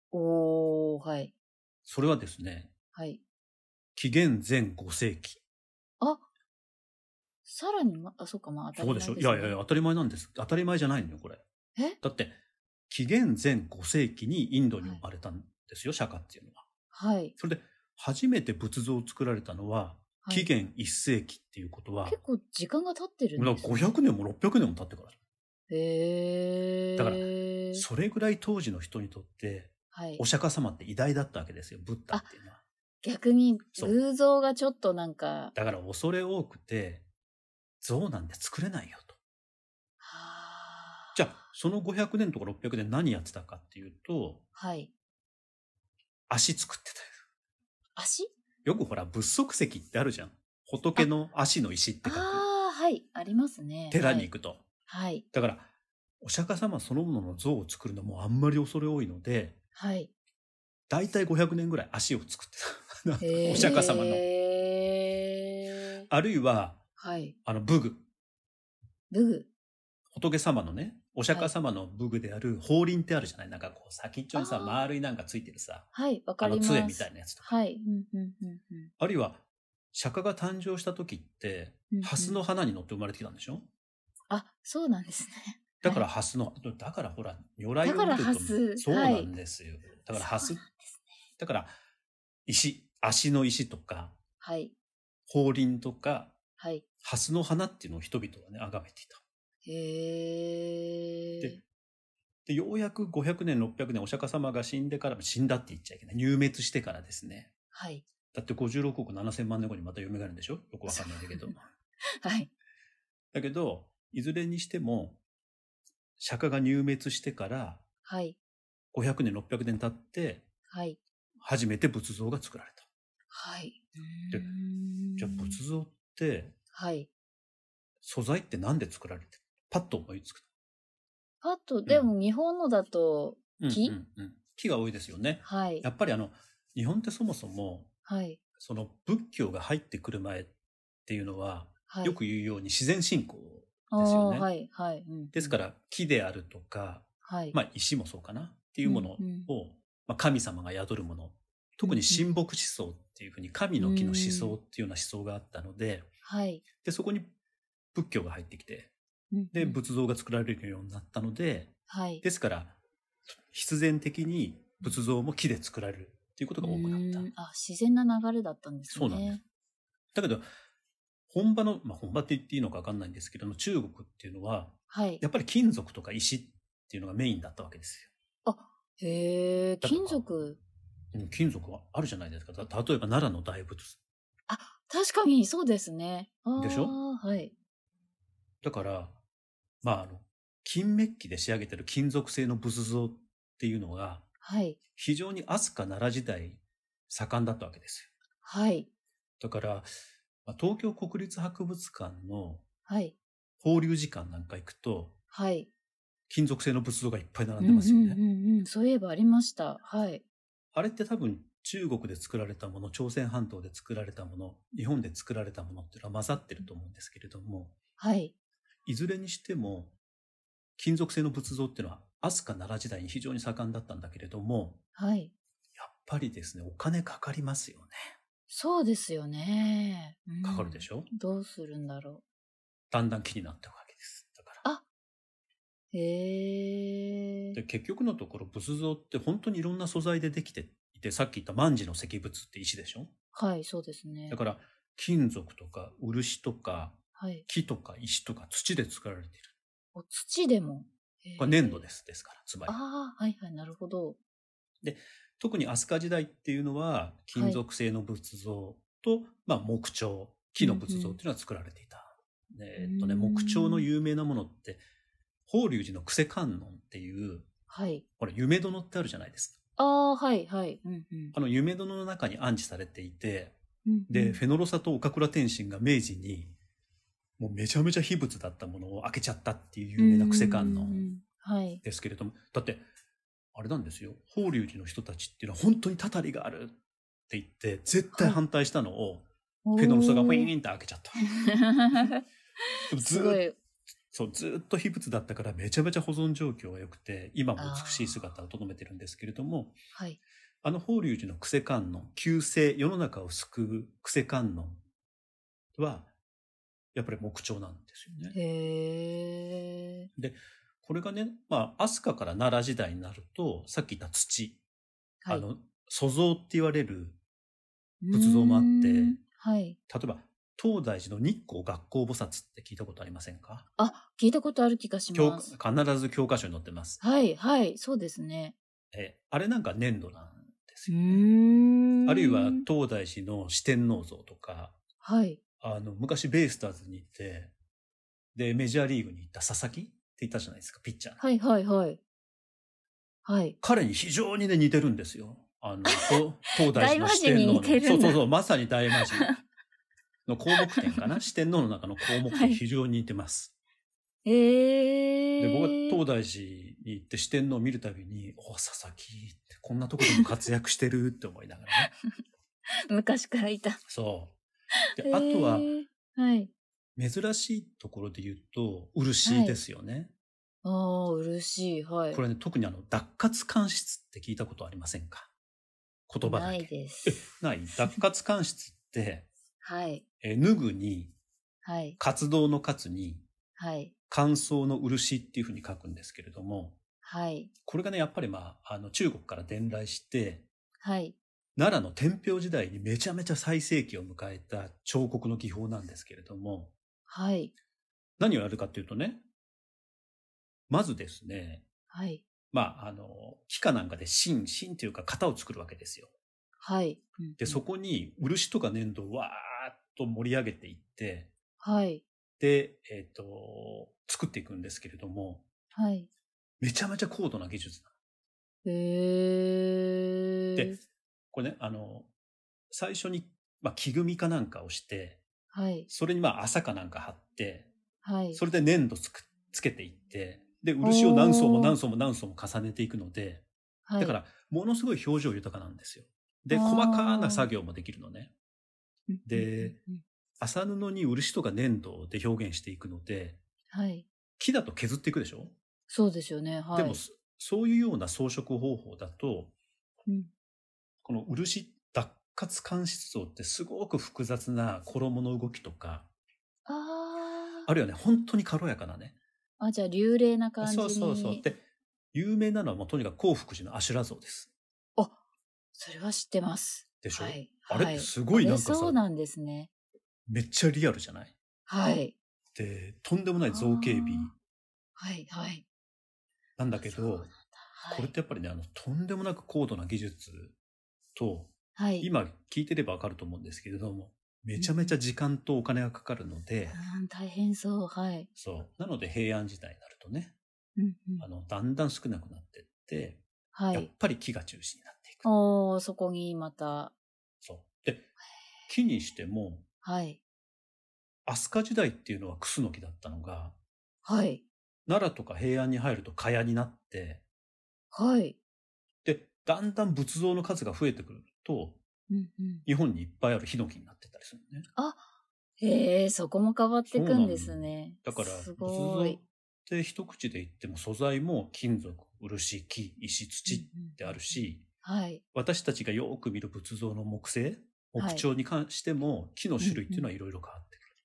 よ。おー、はい。それはですね、はい。紀元前5世紀。さらに、ま、あ、そうか、まあ、当たりそう前でしょすいやいやいや、ね当たり前なんです。当たり前じゃないのよ、これ。えだって、紀元前5世紀にインドに生まれたんですよ、釈迦っていうのは。はい。それで、初めて仏像を作られたのは、はい紀元1世紀っていうことは、結構時間が経ってるんもうですね。 500年も600年も経ってから。へえ。だからそれぐらい当時の人にとって、はいお。釈迦様って偉大だったわけですよ、ブッダっていうのは。逆に、そう偶像がちょっとなんか、だから恐れ多くて、像なんて作れないよと。はーじゃあ、その500年とか600年何やってたかっていうと、はい。足作ってたよ。足よくほら、仏足石ってあるじゃん。仏の足の石って書く。ああ、はい。ありますね。寺に行くと。はい。だから、お釈迦様そのものの像を作るのはもうあんまり恐れ多いので、はい。だいたい500年ぐらい足を作ってた。 はい。お釈迦様の。へーあるいは、はい。あの、武具。ブグ。仏様のね、お釈迦様の武具である法輪ってあるじゃないなんかこう、先っちょにさ、あー丸いなんかついてるさ、はい。わかありのます。杖みたいなやつとか。はい。うんうんうんうんあるいは、釈迦が誕生した時って、うんうん。蓮の花に乗って生まれてきたんでしょあ、そうなんですね。だからハスの、だからほら、如来を見るだとからハスそうなんですよ。だからハスそうなんですねだから石、足の石とか、はい。法輪とか、はい。ハスの花っていうのを人々はね、崇めていた。へえで。で、ようやく500年、600年、お釈迦様が死んでから、死んだって言っちゃいけない。入滅してからですね。はい。だって56億7000万年後にまた蘇るんでしょよくわかんないんだけど。はい。だけど、いずれにしても、釈迦が入滅してから、はい。 500年、600年経って、はい。初めて仏像が作られた。はい。でうーんじゃあ仏像ってはい。素材ってなんで作られてるパッと思いつく。あと、でも日本のだと、木うんうんうん木が多いですよね。はいや。っぱりあの日本ってそもそもはい。その仏教が入ってくる前っていうのは、はい。よく言うように自然信仰ですよねあーはいはい。うんですから木であるとか、はい。まあ、石もそうかなっていうものを、うんうんまあ、神様が宿るもの特に神木思想っていうふうに神の木の思想っていうような思想があったのではい。でそこに仏教が入ってきてうんでうん仏像が作られるようになったのではい。ですから必然的に仏像も木で作られるっていうことが多くなったうー。んあ、自然な流れだったんですね。そうなんです。だけど本場の、まあ、本場って言っていいのか分かんないんですけども中国っていうのははい。やっぱり金属とか石っていうのがメインだったわけですよ。へえ、だとか金属。うん金属はあるじゃないですか。た例えば奈良の大仏。確かにそうですね。あーでしょはい。だから、まあ、あの、金メッキで仕上げてる金属製の仏像っていうのが、はい。非常に飛鳥奈良時代盛んだったわけですはい。よ。だから、まあ、東京国立博物館のはい。法隆寺館なんか行くと、はい。金属製の仏像がいっぱい並うんんでうんますようね。んうん。そういえばありました。はい。あれって多分中国で作られたもの、朝鮮半島で作られたもの、日本で作られたものっていうのは混ざってると思うんですけれども、はい。いずれにしても、金属製の仏像っていうのは、飛鳥奈良時代に非常に盛んだったんだけれども、はい。やっぱりですね、お金かかりますよね。そうですよね。うんかかるでしょ、どうするんだろだんだん気になっていくわけです。だから。う。へえで。結局のところ、仏像って本当にいろんな素材でできていて、さっき言った万字の石仏って石でしょはい、そうですねだ。から、金属とか漆とかはい。木とか石とか土で作られている。お土でも。へーこれ粘土です。ですから、つまり。ああ、はいはい、なるほど。特に飛鳥時代っていうのは金属製の仏像と、まあ、木彫木の仏像っていうのは作られていた。でえっとね、うーん木彫の有名なものって法隆寺の久世観音っていうはい。ほら夢殿ってあるじゃないですか。ああ、はいはい。うんうんあの夢殿の中に安置されていてうんうん。で、フェノロサと岡倉天心が明治にもうめちゃめちゃ秘仏だったものを開けちゃったっていう有名な久世観うんうん音うん。はい。ですけれどもだってあれなんですよ法隆寺の人たちっていうのは本当にたたりがあるって言って絶対反対したのを、フフェノロサがフィ ーンって開けちゃった。でもずすーごっい。そうずーっと秘仏だったからめちゃめちゃ保存状況が良くて今も美しい姿をとどめてるんですけれどもはい。あの法隆寺の癖観音旧世世の中を救う癖観音はやっぱり木彫なんですよね。へえ。これがね、まあ、飛鳥から奈良時代になるとさっき言った土、はいあの塑像って言われる仏像もあってうーんはい。例えば東大寺の日光学校菩薩って聞いたことありませんかあ、聞いたことある気がし教ます。必ず教科書に載ってます、はいはい、そうですね。えーあれなんか粘土なんですよ、んあるいは東大寺の四天王像とかはい。あの昔ベイスターズに行ってでメジャーリーグに行った佐々木っていたじゃないですかピッチャーの、はいはいはい。はい。彼に非常にね似てるんですよあのと東大寺の四天王大魔神にの似てるんだそうそうそうまさに大魔神の項目 点かな四天王の中の項目は点い非常に似てます、ええ。で僕は東大寺に行って四天王を見るたびに「お佐々木ってこんなとこでも活躍してる」って思いながらね昔からいた。そうであとはへーはい。珍しいところで言うと漆ですよね、ああ、嬉しい。はい。これね特にあの脱活官室って聞いたことありませんか言葉だないけです。ない脱活官室 ってはい。えー脱ぐにはい。活動の活にはい。乾燥の漆っていうふうに書くんですけれどもはい。これがねやっぱりまああの中国から伝来してはい。奈良の天平時代にめちゃめちゃ最盛期を迎えた彫刻の技法なんですけれども、はい。何をやるかというとね、まずですね、はい。まあ、あの、木かなんかで芯、芯というか型を作るわけですよ。はい。で、そこ。こに漆とか粘土をわーっと盛り上げていって、はい。で、えっ、と、作っていくんですけれども、はい。めちゃめちゃ高度な技術なのへえ。で、これね、あの、最初に、まあ、木組みかなんかをして、はい。それにまあ、麻かなんか貼って、はい。それで粘土つくつけていって、で、漆を何層も何層も何層も重ねていくので、はい、だから、ものすごい表情豊かなんですよ。で、あー細かな作業もできるのね。うん、でうん、麻布に漆とか粘土で表現していくので、はい。木だと削っていくでしょ、そうですよね。はい。でもそそういうような装飾方法だとうん、この漆脱活間質層ってすごく複雑な衣の動きとかああるいはね本当に軽やかなねあ。あ、じゃあ、流麗な感じに。そうそうそうで有名なのはもうとにかく興福寺の阿修羅像ですそれは知ってます。でしょ、はい。あれはいすごいなんかあされそうなんですね。めっちゃリアルじゃないはい。でとんでもない造形美はい、はい。なんだけそうなんどだはい、これってやっぱりねあのとんでもなく高度な技術とはい。今聞いてればわかると思うんですけれどもめちゃめちゃ時間とお金がかかるので、うん、大変そう。はい。そうなので平安時代になるとねうんうんあのだんだん少なくなってって、はやっい。ぱり木が中心になっていく。おー、そこにまた。そうで木にしてもはい。飛鳥時代っていうのはクスノキだったのがはい。奈良とか平安に入ると茅になってはい。でだんだん仏像の数が増えてくるとうんうん。日本にいっぱいあるヒノキになってったりするのね。へえ、そこも変わってくんですね。だからす仏ご像い。って一口で言っても素材も金属漆木石土ってあるし、はい。私たちがよく見る仏像の木製はい木彫に関しても木の種類っていうのはいろいろ変わってく